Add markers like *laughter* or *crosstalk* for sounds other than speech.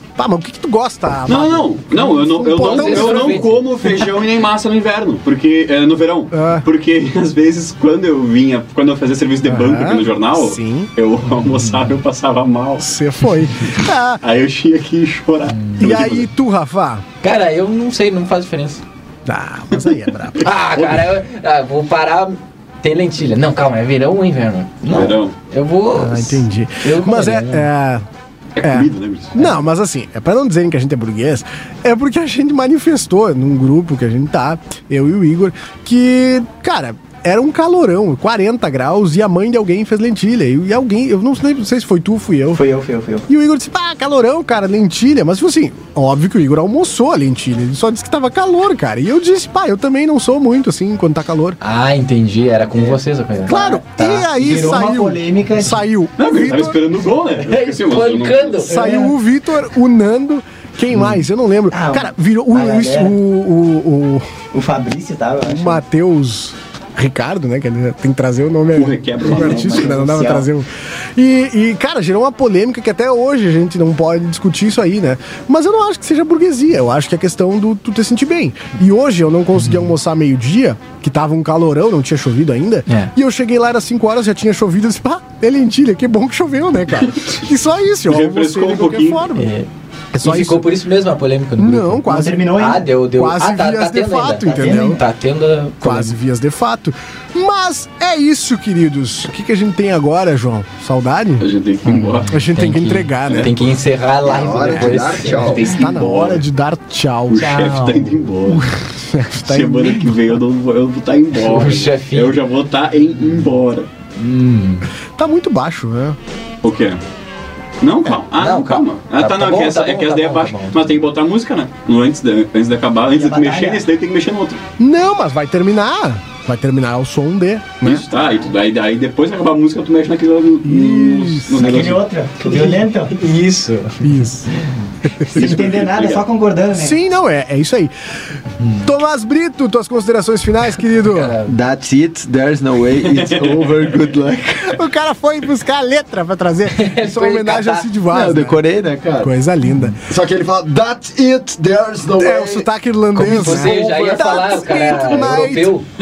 Pá, mas o que, que tu gosta? Não, não, não, eu não, eu Pô, então não, eu não sorvete. como feijão e nem massa no inverno, porque é, no verão, Ah. porque *laughs* às vezes quando eu vinha, quando eu fazia serviço de banco aqui no jornal, Sim. eu *laughs* almoçava eu passava mal, Você foi. Ah, aí eu tinha que chorar. e aí, tu, Rafa? Cara, eu não sei, não faz diferença. Ah, mas aí é brabo. Ah, cara, eu, ah, vou parar. Tem lentilha. Não, calma, é verão ou inverno? Não. Verão. Eu vou. Ah, entendi. Eu né? mas é, comeria, é. É comida, né, Bruce? Não, mas assim, é pra não dizerem que a gente é burguês, é porque a gente manifestou num grupo que a gente tá, eu e o Igor, que, cara, era um calorão, 40 graus, e a mãe de alguém fez lentilha. E e alguém, eu não sei, não sei se foi tu, fui eu. Foi eu, fui eu, fui eu. E o Igor disse, pá, calorão, cara, lentilha. Mas, tipo assim, óbvio que o Igor almoçou a lentilha. Ele só disse que tava calor, cara. E eu disse, pá, eu também não sou muito, assim, quando tá calor. Ah, entendi. Era com vocês a coisa. É. Claro, e aí Virou uma saiu. polêmica. Saiu. Não, o porque eu Vitor- tava esperando o gol, né? É Eu esqueci, mas eu não- Saiu o Vitor, o Nando. Quem mais? Eu não lembro. Cara, virou o, a Luiz- o, galera. o, o, Fabrício tava, eu o Matheus Ricardo, né? Que ele tem que trazer o nome Porra, quebra o nome nome, artístico, né? né? Não dava pra trazer o. E, e, cara, gerou uma polêmica que até hoje a gente não pode discutir isso aí, né? Mas eu não acho que seja burguesia. Eu acho que é questão do tu te sentir bem. E hoje eu não consegui almoçar meio-dia, que tava um calorão, não tinha chovido ainda. É. E eu cheguei lá, era 5 horas, já tinha chovido. Eu disse, pá, é lentilha, que bom que choveu, né, *laughs* cara? E só isso, eu almocei Refrescou um de qualquer pouquinho. forma. É. É só e ficou isso. por isso mesmo a polêmica no grupo? Não, quase. Ah, deu, deu. Quase ah, tá, vias tá de tendo fato, ainda. Tá entendeu? tendo- Tá tendo, a Quase vias de fato. Mas é isso, queridos. O que, que a gente tem agora, João? Saudade? A gente tem que ir embora. A gente tem, que entregar, né? Tem que encerrar a live hora de depois. dar tchau. Tem é que ir Está na embora. hora de dar tchau. O chefe tá indo embora. tá Semana que vem eu, não vou, eu vou tá embora. O chefinho. Eu já vou estar tá em embora. Tá muito baixo, né? O quê? Não, calma. Ah, não, calma. Ah, É. Tá- tá, tá não. é bom, que essa, tá é que bom, essa daí tá é bom, baixa. tá bom. Mas tem que botar música, né? No- Antes de, antes de acabar, antes de mexer nesse daí, tem que mexer no outro. Não, mas vai terminar. Vai terminar o som de. Né? Isso, tá. Aí, tu- aí, aí depois que acabar a música, tu mexe naquele lá no- nos, nos Aquele negócios. outra, violento. Isso. Isso. Sem entender nada, só concordando, né? Sim, não, é, é isso aí. Tomás Brito, tuas considerações finais, querido? That's it, there's no way, *laughs* it's over, good luck. O cara foi buscar a letra pra trazer. Isso é uma Foi homenagem a catar. Cid Não, Vaz. eu né? decorei, né, cara? Coisa linda. Só que ele fala, that's it, there's no way. É o sotaque irlandês. Como *laughs* você né? já ia falar, o cara é That's it, mate. europeu.